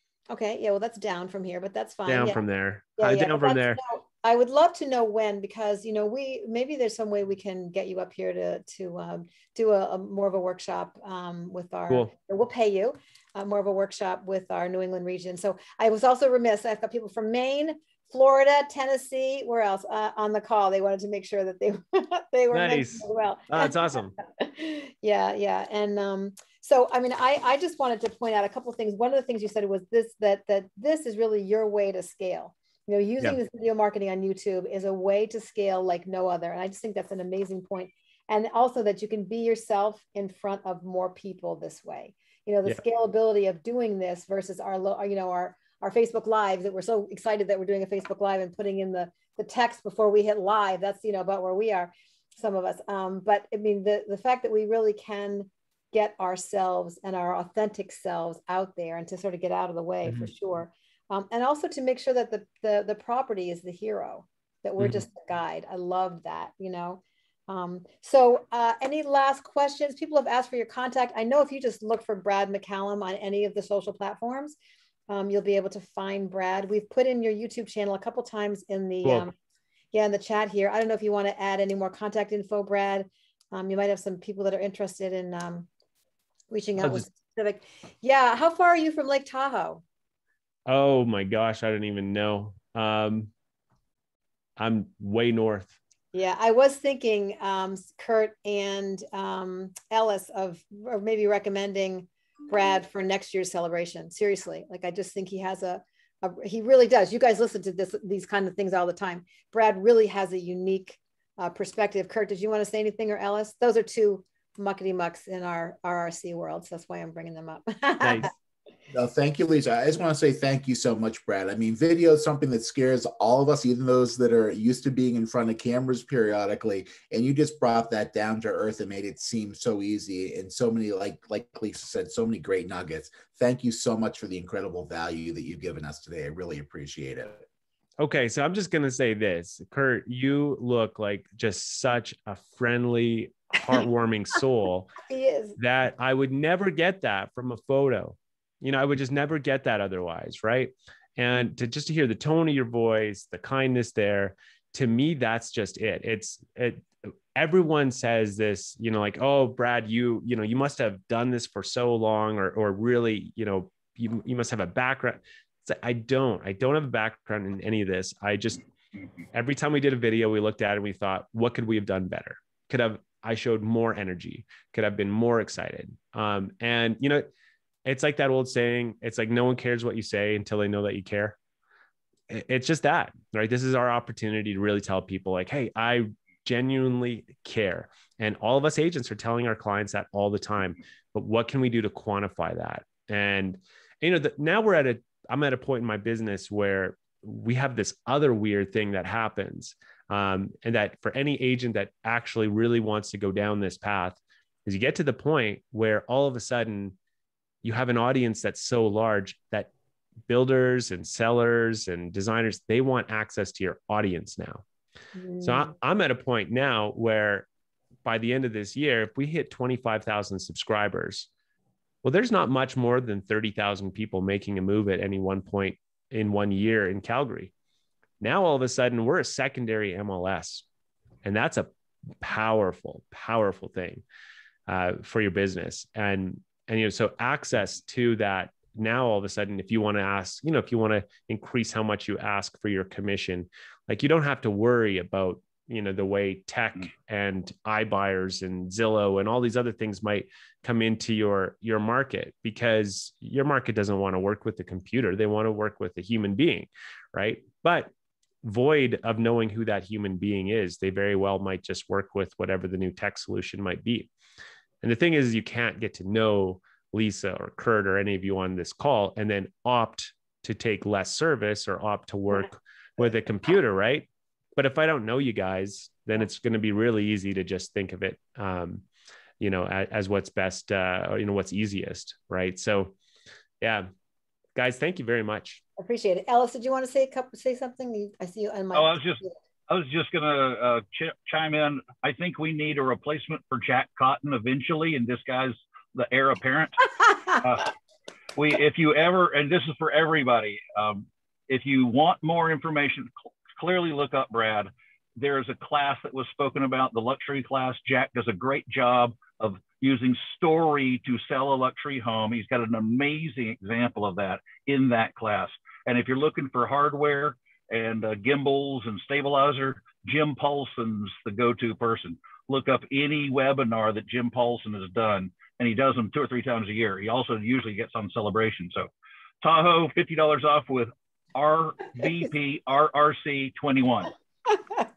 Okay, yeah, well, that's down from here, but that's fine. Down yeah. from there. Yeah, uh, yeah, down from there. No, I would love to know when because you know we maybe there's some way we can get you up here to to um, do a, a, more of a workshop um, with our. Cool. We'll pay you uh, more of a workshop with our New England region. So I was also remiss. I've got people from Maine, Florida, Tennessee, where else uh, on the call? They wanted to make sure that they they were nice. well. Oh, that's awesome. yeah, yeah, and um, so I mean, I I just wanted to point out a couple of things. One of the things you said was this that that this is really your way to scale you know using this video marketing on youtube is a way to scale like no other and i just think that's an amazing point and also that you can be yourself in front of more people this way you know the yeah. scalability of doing this versus our you know our our facebook live that we're so excited that we're doing a facebook live and putting in the the text before we hit live that's you know about where we are some of us um, but i mean the the fact that we really can get ourselves and our authentic selves out there and to sort of get out of the way mm-hmm. for sure um, and also to make sure that the, the, the property is the hero, that we're mm-hmm. just the guide. I love that, you know. Um, so uh, any last questions? People have asked for your contact. I know if you just look for Brad McCallum on any of the social platforms, um, you'll be able to find Brad. We've put in your YouTube channel a couple times in the, cool. um, yeah, in the chat here. I don't know if you want to add any more contact info, Brad. Um, you might have some people that are interested in um, reaching out with Pacific. Yeah. How far are you from Lake Tahoe? Oh my gosh, I don't even know. Um, I'm way north. Yeah, I was thinking um, Kurt and um, Ellis of or maybe recommending Brad for next year's celebration. Seriously, like I just think he has a, a, he really does. You guys listen to this these kind of things all the time. Brad really has a unique uh, perspective. Kurt, did you want to say anything or Ellis? Those are two muckety mucks in our RRC world, so that's why I'm bringing them up. nice. No, thank you, Lisa. I just want to say thank you so much, Brad. I mean, video is something that scares all of us, even those that are used to being in front of cameras periodically. And you just brought that down to earth and made it seem so easy. And so many, like like Lisa said, so many great nuggets. Thank you so much for the incredible value that you've given us today. I really appreciate it. Okay, so I'm just gonna say this, Kurt. You look like just such a friendly, heartwarming soul. he is. That I would never get that from a photo you know i would just never get that otherwise right? And to just to hear the tone of your voice the kindness there to me that's just it. It's it everyone says this you know like oh brad you you know you must have done this for so long or or really you know you, you must have a background. I don't i don't have a background in any of this. I just every time we did a video we looked at it and we thought what could we have done better? Could have i showed more energy could have been more excited. Um, and you know it's like that old saying it's like no one cares what you say until they know that you care. It's just that right? This is our opportunity to really tell people like hey i genuinely care. And all of us agents are telling our clients that all the time but what can we do to quantify that? And you know the, now we're at a i'm at a point in my business where we have this other weird thing that happens um, and that for any agent that actually really wants to go down this path is you get to the point where all of a sudden you have an audience that's so large that builders and sellers and designers they want access to your audience now. Mm. so I, i'm at a point now where by the end of this year if we hit 25000 subscribers well there's not much more than 30000 people making a move at any one point in one year in calgary. Now all of a sudden we're a secondary mls and that's a powerful powerful thing uh, for your business. And and you know so access to that now all of a sudden if you want to ask you know if you want to increase how much you ask for your commission like you don't have to worry about you know the way tech mm. and iBuyers and Zillow and all these other things might come into your your market because your market doesn't want to work with the computer. They want to work with a human being right? But void of knowing who that human being is they very well might just work with whatever the new tech solution might be and the thing is, you can't get to know Lisa or Kurt or any of you on this call and then opt to take less service or opt to work with a computer, right? But if I don't know you guys, then it's going to be really easy to just think of it, um, you know, as, as what's best, uh, or, you know, what's easiest, right? So, yeah, guys, thank you very much. Appreciate it. Ellis, did you want to say a couple, say something? I see you on my. Oh, I was just I was just going to uh, ch- chime in. I think we need a replacement for Jack Cotton eventually, and this guy's the heir apparent. uh, we, if you ever, and this is for everybody, um, if you want more information, cl- clearly look up Brad. There's a class that was spoken about, the luxury class. Jack does a great job of using story to sell a luxury home. He's got an amazing example of that in that class. And if you're looking for hardware, and uh, gimbals and stabilizer, Jim Paulson's the go-to person. Look up any webinar that Jim Paulson has done, and he does them two or three times a year. He also usually gets on celebration. So Tahoe, $50 off with RVP RRC 21.